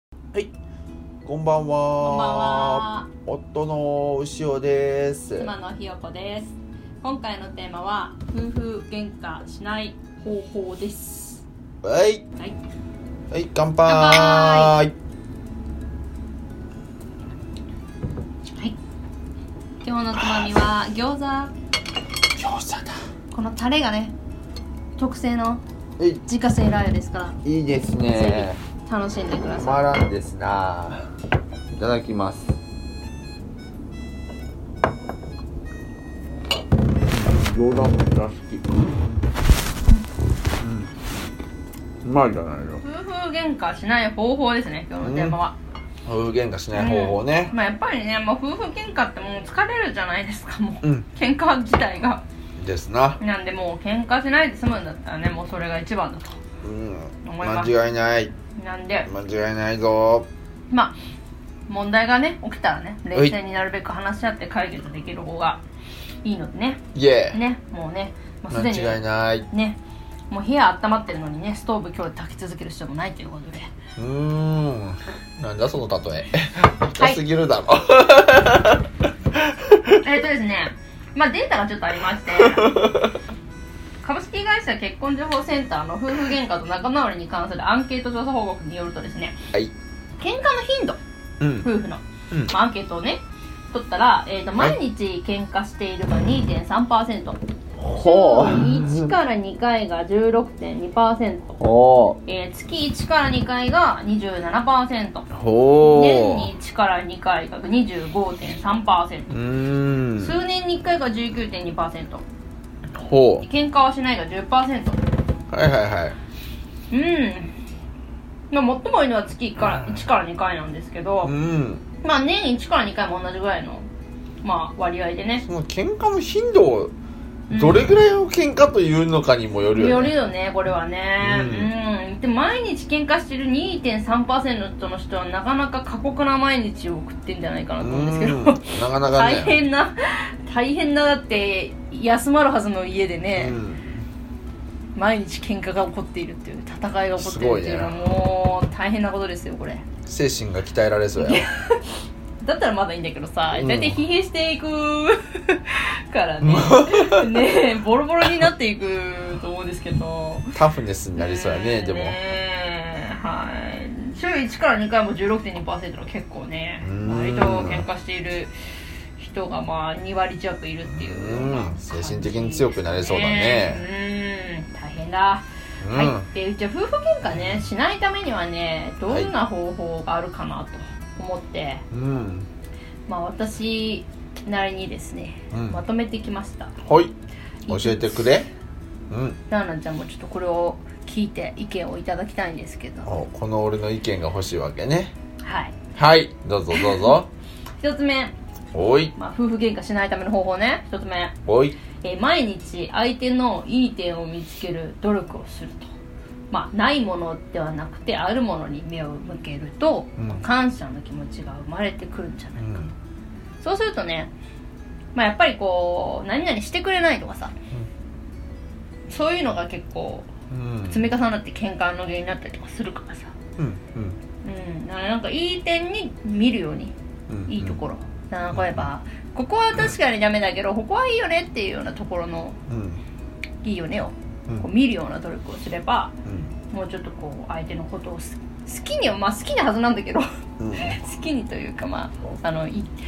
こんばんは。こんばんは夫の牛尾です。妻のひよこです今回のテーマは夫婦喧嘩しない方法ですはい、はいはい、乾乾杯。今日のつまみは餃子餃子だ。このタレがね特製のはい、自家製ラー油ですからいいですねぜ。ひ楽しんでくだたさまらんですな。いただきます。餃子めっちゃ好き。うん。うまいじゃないよい。夫婦喧嘩しない方法ですね今日のテーマは、夫婦喧嘩しない方法ね。まあやっぱりねもう夫婦喧嘩ってもう疲れるじゃないですかもう、うん喧嘩自体がですな。なんでもう喧嘩しないで済むんだったらねもうそれが一番だとうん。思いま間す違いない。なんで間違いないぞ。まあ問題がね起きたらねはい冷静になるべく話し合って解決できる方がいいのでねイエー。ねもうねもうすでに間違いない。うねもう部屋温まってるのにねストーブ今日で炊き続ける必要もないという ことでーん。なんだその例え。 は痛いすぎるだろ。 えっとですねまあデータがちょっとありま して株式会社結婚情報センターの夫婦喧嘩と仲直りに関するアンケート調査報告によるとですねはい。喧嘩の頻度うん。夫婦の、うんまあ、アンケートをね取ったら、えー、とはい毎日喧嘩しているが2.3%ほ1から2回が16.2%、ほえー、月1から2回が27%う。ほ年に1から2回が25.3%う。うーん。数年に1回が19.2%ほ喧嘩はしないが10%う。はいはいはい。うんまあ最も多いのは月1から1から2回なんですけどう、ん。まあ年1から2回も同じぐらいの、まあ、割合でねその喧嘩の頻度をうんどれぐらいの喧嘩というのかにもよるよよるね。よねこれはねうん、で毎日喧嘩してる2.3%の人はなかなか過酷な毎日を送ってんじゃないかうなと思うんですけん。どなかなか 大ね。変な大変なだって休まるはずの家でねう、ん。毎日喧嘩が起こっているっていう戦いが起こっているっていうのはすもう大変なことですよこれ精神が鍛えられそうや。だったらまだいいんだけどさうん大体疲弊していく か らねねボロボロになっていくと思うんですけどタフネスになりそうやね、でも。ねえはい週1から2回も16.2%の結構ねうーん割と喧嘩している人がまあ2割弱いるっていうようなう感んじ精神的に強くなれそうだねうん大変だ、うはんい。でじゃあ夫婦喧嘩ねしないためにはねどんな方法があるかなと思って、うん。まあ私なりにですね、うんまとめてきましたはい。教えてくれ。うん。なあなちゃんもちょっとこれを聞いて意見をいただきたいんですけどはおこの俺の意見が欲しいわけねいはいどうぞどうぞ一つ目おいまあ、夫婦喧嘩しないための方法ね一つ目、おいえー毎日相手のいい点を見つける努力をするとまあないものではなくてあるものに目を向けると、うんまあ感謝の気持ちが生まれてくるんじゃうないか、んそうするとねまあやっぱりこう何々してくれないとかさ、そういうのが結構うん積み重なって喧嘩の原因になったりとかするからさうんうんうんだからなんかいい点に見るようにうんいいところ、なんか例えばここは確かにダメだけどここはいいよねっていうようなところのうんいいよねをうんこう見るような努力をすればうんもうちょっとこう相手のことをす好きにはまあ好きなはずなんだけど 好うんきにというかまああのい